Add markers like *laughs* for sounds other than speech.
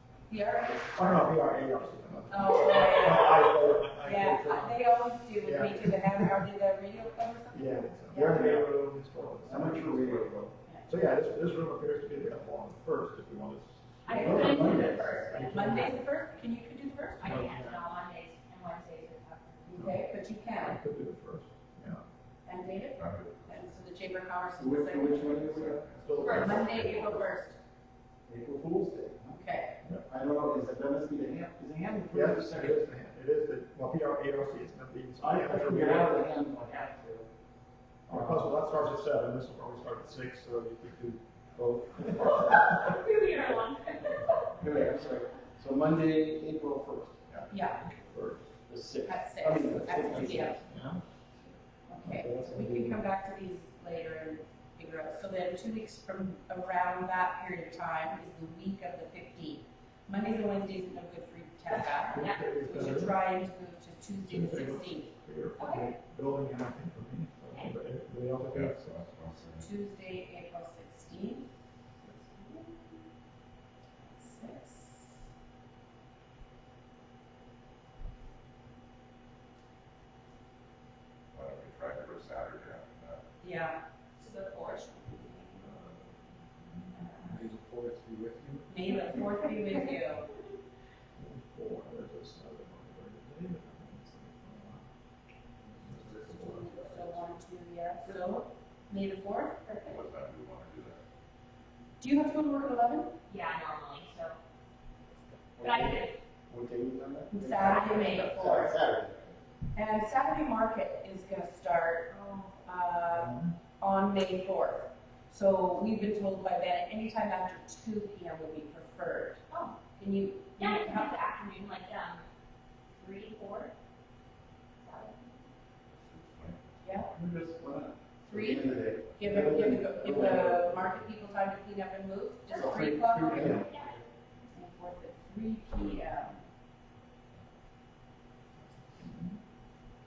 the R. Oh, no, we are, we are. I, Oh, yeah. I, I. Yeah, I- they always do with me Yeah. too, they have, are they the radio club or something? Yeah, Yeah. we're in the room, it's all. I'm not sure we were. So yeah, this, this room appears to be available on the first if you want to. I Oh, couldn't do Monday. the first, but Monday's the first, can you, could do the first? I can't, no, Mondays and Wednesdays are tough. *laughs* Okay, but you I can, could do the first, yeah. and date it, I'm good. and so the Chamber of Commerce is the Which, second. which one is it? Still- For Monday, April first, April Fool's Day. huh? okay, I don't know, is it, that must be the ham, is the ham the Yeah, first or it second? is, the hand. it is, the well, PR, ARC is not being. I, I can get out of the ham if I have to. Because that starts at seven, this will probably start at six, so you could do both. We are one. Anyway, I'm sorry. So Monday, April first, yeah, First, the sixth. at six, I mean, the at six sixth. P M, yeah. okay. We can come back to these later and figure out, so then two weeks from around that period of time is the week of the fifteenth. Mondays and Wednesdays are no good for Tessa, Yeah. we should try and move to Tuesday the sixteenth, Okay. Building, and I think for me, Okay. but anybody else have Yeah, that? so that's what I'm saying. Tuesday, April sixteenth. Six. Why don't we try for Saturday after that? Yeah. To the fourth. May the fourth be with you. May the fourth be with you. Four, there's a Saturday, Monday, Wednesday, and then it's like, uh, So one, two, yeah, so, May the fourth, perfect. What time do you wanna do that? Do you have to go to work at eleven? Yeah, normally, so, but I could, What day was that? Saturday, May the Sorry, fourth. Saturday. And Saturday market is gonna start, oh, uh, on May fourth. So we've been told by Ben, anytime after two P M would be preferred. Oh. Can you? yeah, I could have the afternoon, like, um, three, four. We just went up. Three? End of the day. Give, give, the- give the market people time to clean up and move, just three o'clock, Three, three, and yeah. Yeah, fourth at three P M.